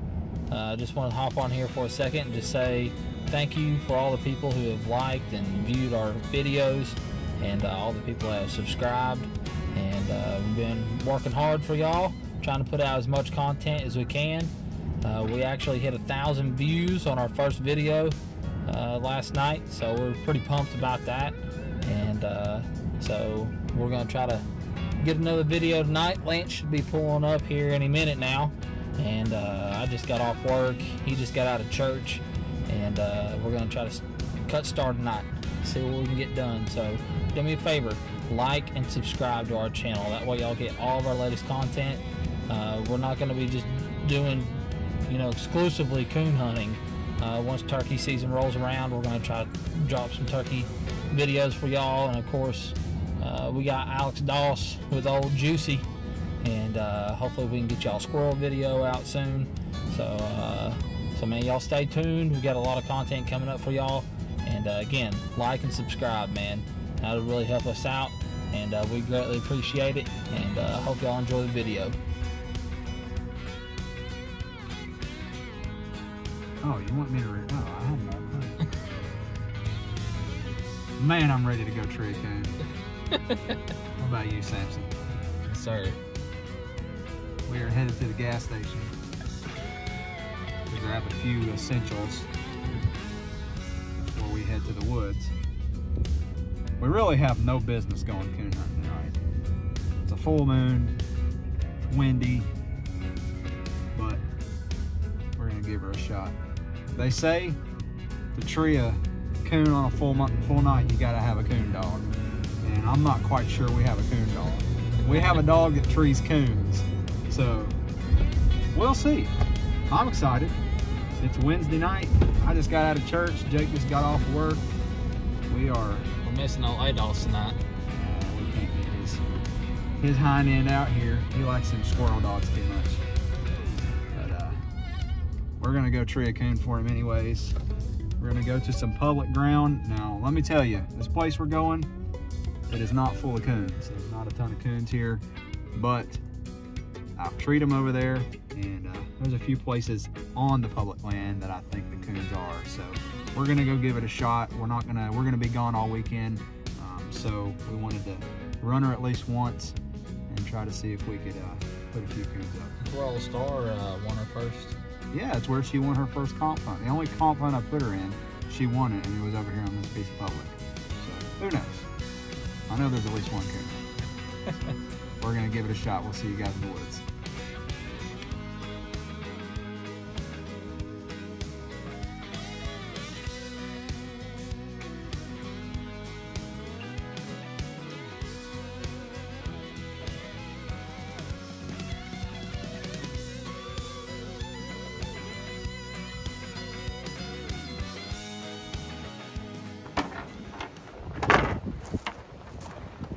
I uh, just want to hop on here for a second and just say thank you for all the people who have liked and viewed our videos and uh, all the people that have subscribed. And uh, we've been working hard for y'all, trying to put out as much content as we can. Uh, we actually hit a thousand views on our first video uh, last night, so we're pretty pumped about that. And uh, so we're going to try to get another video tonight. Lance should be pulling up here any minute now. And uh, I just got off work. He just got out of church. And uh, we're going to try to cut start tonight. See what we can get done. So do me a favor. Like and subscribe to our channel. That way y'all get all of our latest content. Uh, we're not going to be just doing, you know, exclusively coon hunting. Uh, once turkey season rolls around, we're going to try to drop some turkey videos for y'all. And of course, uh, we got Alex Doss with old Juicy, and uh, hopefully we can get y'all squirrel video out soon. So, uh, so man, y'all stay tuned. We got a lot of content coming up for y'all. And uh, again, like and subscribe, man. That'll really help us out, and uh, we greatly appreciate it. And uh, hope y'all enjoy the video. Oh, you want me to? Re- oh, I have no. Man, I'm ready to go tree a coon. what about you, Samson? Sir. We are headed to the gas station to grab a few essentials before we head to the woods. We really have no business going coon hunting tonight. It's a full moon, it's windy, but we're gonna give her a shot. They say to tree a coon on a full month, full night, you gotta have a coon dog and I'm not quite sure we have a coon dog. We have a dog that trees coons, so we'll see. I'm excited. It's Wednesday night. I just got out of church. Jake just got off work. We are. We're missing old Adolf tonight. Uh, we can't get his his hind end out here. He likes them squirrel dogs too much. But uh, we're gonna go tree a coon for him anyways. We're gonna go to some public ground. Now, let me tell you, this place we're going, it is not full of coons. There's not a ton of coons here, but I've treated them over there, and uh, there's a few places on the public land that I think the coons are. So we're gonna go give it a shot. We're not gonna, we're gonna be gone all weekend. Um, so we wanted to run her at least once and try to see if we could uh, put a few coons up. Squirrel Star uh, won her first. Yeah, it's where she won her first comp hunt. The only comp hunt I put her in, she won it, and it was over here on this piece of public. So who knows? I know there's at least one coon. We're gonna give it a shot. We'll see you guys in the woods.